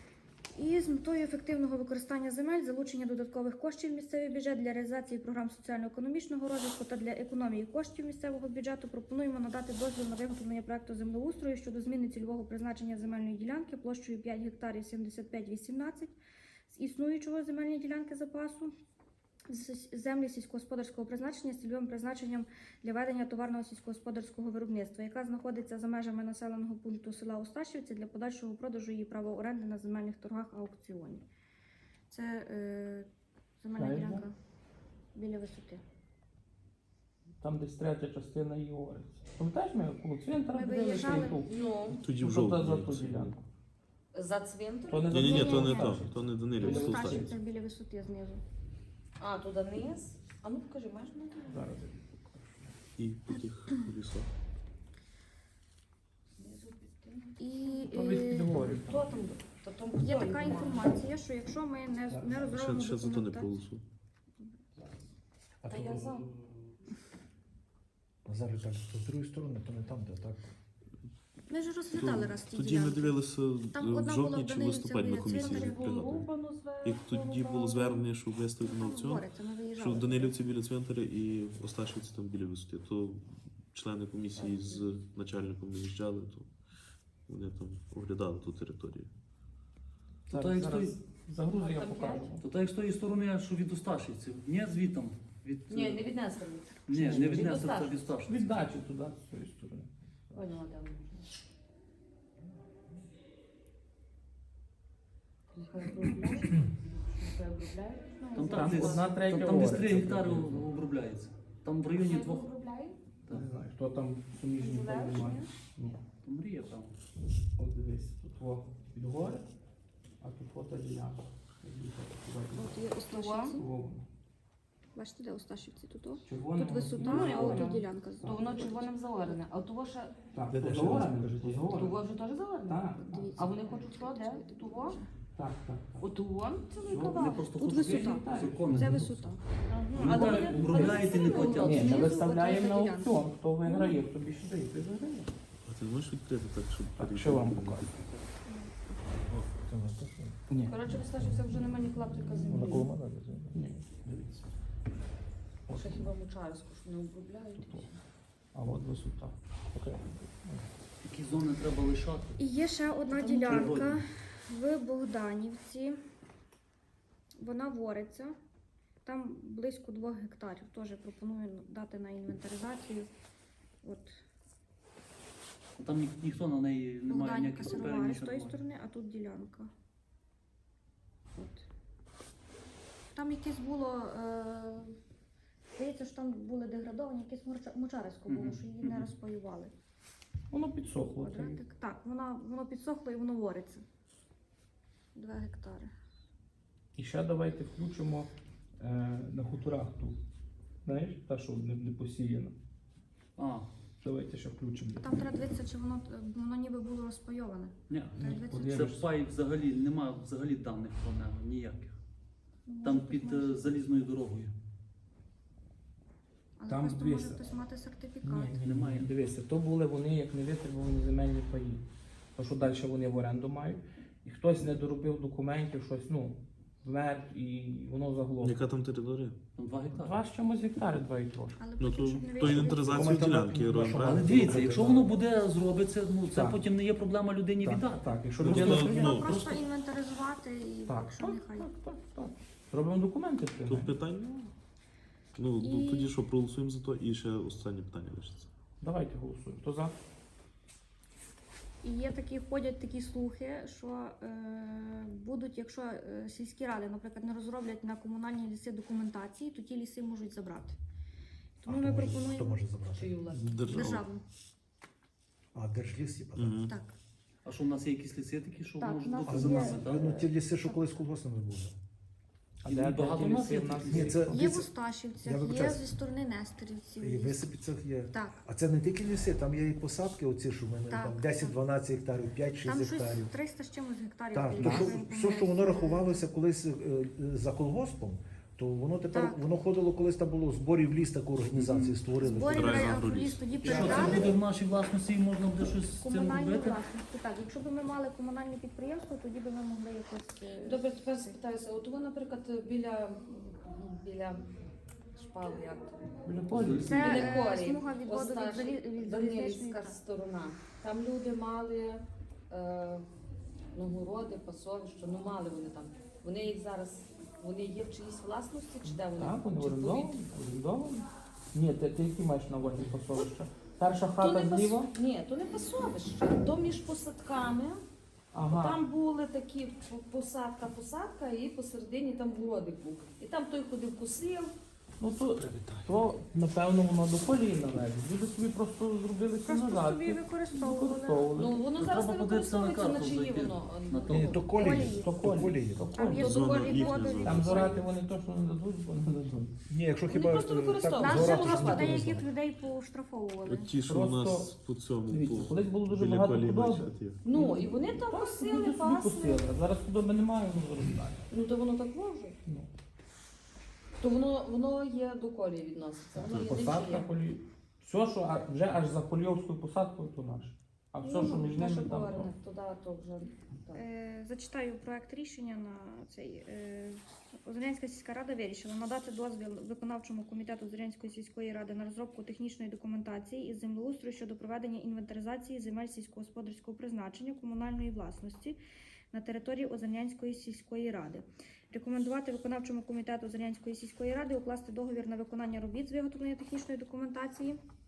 І з метою ефективного використання земель, залучення додаткових коштів в місцевий бюджет для реалізації програм соціально-економічного розвитку та для економії коштів місцевого бюджету пропонуємо надати дозвіл на виготовлення проекту землеустрою щодо зміни цільового призначення земельної ділянки площею 5 гектарів 75-18 з існуючого земельної ділянки запасу землі сільськогосподарського призначення з цільовим призначенням для ведення товарного сільськогосподарського виробництва, яка знаходиться за межами населеного пункту села Осташівці для подальшого продажу її права оренди на земельних торгах аукціоні. Це е, земельна ділянка біля висоти. Там десь третя частина її говориться. Пам'ятаєш, ми коло цвинтара Ми дивилися виїжджали. і. Ну, Тоді в Ну, тобто за ту ділянку. за цвинтар? То не Ні, ні, ні, то не Ні-ні-ні. то, то не Данилів, Осташівці. біля висоти знизу. А, туди низ? А ну покажи, маєш на Зараз. І таких. Знизу. І е. Хто там? Та там є хто така його інформація, що якщо ми не, не Ще, розробимо ще за то не документацію, проголосував. А Та то, я за. Зараз так, з другої сторони, то не там, де так. Ми ж розглядали раз ті Тоді ми ділянки. дивилися Там в одна була жовтні в чи в Данилівці, листопаді на комісії. цвинтаря. як пригадую. Рубану зверху. Як тоді було звернення, що виставити на ми що виїжджали. в Данилівці біля цвинтаря і в Осташівці там біля висоти, то члени комісії з начальником виїжджали, то вони там оглядали ту територію. То так, як загрузу я покажу. То так як з тої сторони, що від Осташівців. Ні, звітом. Від... Ні, не віднесли. Ні, не від Від Осташівців. від Осташівців. Віддачі туди, з цієї сторони. Де воно. Нехай обробляють. Нехай обробляють. Там, Там так, десь, одна третя там, там десь 3 говориться, гектари обробляється. Там в районі Нехай двох. обробляють? Так. Не знаю, хто там суміжні Зелевич, немає. ні? Ні. Там мрія, певно. От дивись, тут во підгори, а тут фото ділянка. От є Осташівці. Бачите, де Осташівці? Тут, о. тут висота, Ну, а от тут ділянка. То воно червоним заорене. А того ще Так, Де то то загоране. того вже теж заорене? Так. А вони хочуть що, де? Того? Так, так. так. От цілий Ну, Вони Тут висота. Це висота. Вони Але так вони- обробляють не вони Ні, ми виставляємо на аукціон. Хто виграє, хто більше дає, той виграє. А ти не можеш відкрити так, щоб перейти? що вам? Це не що Ні. Коротше, ви скажете, це вже немає ні клаптика вона коло землі. мене. Ні, дивіться. Ще хіба мочарську, що не обробляють. А от висота. Окей. Які зони треба лишати. І є ще одна ділянка природні. В Богданівці. Вона вориться. Там близько двох гектарів. Теж пропоную дати на інвентаризацію. От Там ні, ніхто на неї не має Богданівка ніяких сировари з тої сторони, а тут ділянка. От. Там якесь було. Е... Здається, що там були деградовані, якесь морча- мочарисько було, Мгм, що її не мгм. розпаювали. Воно підсохло. це Квадратик. Так, вона, воно підсохло і воно вориться. Два гектари. І ще давайте включимо е, на хуторах ту. Знаєш, та, що не, не посіяна. А, Давайте ще включимо. Там треба дивитися, чи воно, воно ніби було розпайоване. ні. Треба дивитися, Це ж- пай взагалі, немає взагалі даних про нього, ніяких. чи- Там може, під е, залізною дорогою. Але там просто дивися. може хтось мати сертифікат. Ні, ні, Немає. Дивися, то були вони як не витребувані земельні паї. То що далі вони в оренду мають. І хтось не доробив документів, щось, ну, вмер і воно заглохло. Яка там територія? Там 2 гектари. Два з чимось гектари, два і трошки. Але Ну потім, то, щоб не то вийшло інвентаризацію ділянки Ну, робимо, що, правильно? Але дивіться, якщо воно буде зробиться, ну це Так. потім не є проблема людині Так, віддати. так, якщо Ну, людина просто, Треба ну, просто, просто- інвентаризувати і Так, якщо так, нехай. так, так, так. Робимо документи Тут приймаємо. питань немає. Ну, ну, І- тоді що, проголосуємо за то і ще останнє питання лишиться. Давайте голосуємо. Хто за? І є такі, ходять такі слухи, що е, будуть, якщо е, сільські ради, наприклад, не розроблять на комунальні ліси документації, то ті ліси можуть забрати. Тому А ми може- Хто пропонуємо може забрати? Чию власність? Держава. А, держліс, типа, так? Мгм. Так. А що в нас є якісь ліси такі, що Так, можуть у нас бути за є- Ну, ті ліси, що колись колгоспними були. А І де багато в нас є в нас Ні, є? це- Є в Дивіться, Осташівцях, я є вибачаюсь. зі сторони Нестерівців. І в висипицях є. Так. А це не тільки ліси, там є і посадки, оці, що в мене Так, там так. 10-12 гектарів, 5-6 Там щось гектарів. 300 з чимось гектарів. Так, то що, все, що воно рахувалося колись е, е, за колгоспом, то воно тепер Так. воно ходило колись там було зборів ліс таку організацію створили. Зборів райагроліс агроліс. тоді що це передали. буде в нашій власності і можна буде щось з цим Комунальні робити? власності. Так, якщо б ми мали комунальне підприємство, тоді б ми могли якось. е, Добре, тепер спитаюся, от ви, наприклад, біля, біля шпали, як то? Біля полі. Це Біля е, корі, смуга відводу від залі- від залізничної. Данилівська так. сторона. Там люди мали е, ну, городи, пасовища, ну мали вони там. Вони їх зараз Вони є в чиїсь власності, чи де вони? Так, вони Чи в орендовані, орендовані. Ні, ти, ти які маєш на увазі посовища? Перша То хата не пас... зліва? Ні, то не пасовище, то між посадками. Ага. Там були такі посадка, посадка, і посередині там городик був. І там той ходив косив. Ну то, то напевно воно до колії належить. Люди собі просто зробили ці Просто собі використовували. Використовували. Ну воно зараз не треба подивитися на використовується на карту, чиї зайти воно. на ну, то. Ні, то колії. То То колії. Там є. Зона доволі їхня воду. Там зорати вони точно не дадуть, бо не дадуть. Ні, якщо Вони хіба просто е, використовують. так Нас же зорати, просто то не деяких людей поштрафовували. От ті, що Просто- у нас по цьому Дивіться, по колись було дуже біля багато худоби. бачите. Ну і вони там Так, косили, собі пасли. А зараз худоби немає, воно зростає. Ну то воно так може. Ну, То воно воно є до колії відноситься. Воно є посадка колі. Все, що а- вже аж за Поліовською посадкою, то наше. А все, що між ними там. то- поверне туди, то вже так. Е, Зачитаю проект рішення на цей. Е, Озерянська сільська рада вирішила надати дозвіл виконавчому комітету Озерянської сільської ради на розробку технічної документації із землеустрою щодо проведення інвентаризації земель сільськогосподарського призначення комунальної власності на території Озернянської сільської ради. Рекомендувати виконавчому комітету Озернянської сільської ради укласти договір на виконання робіт з виготовлення технічної документації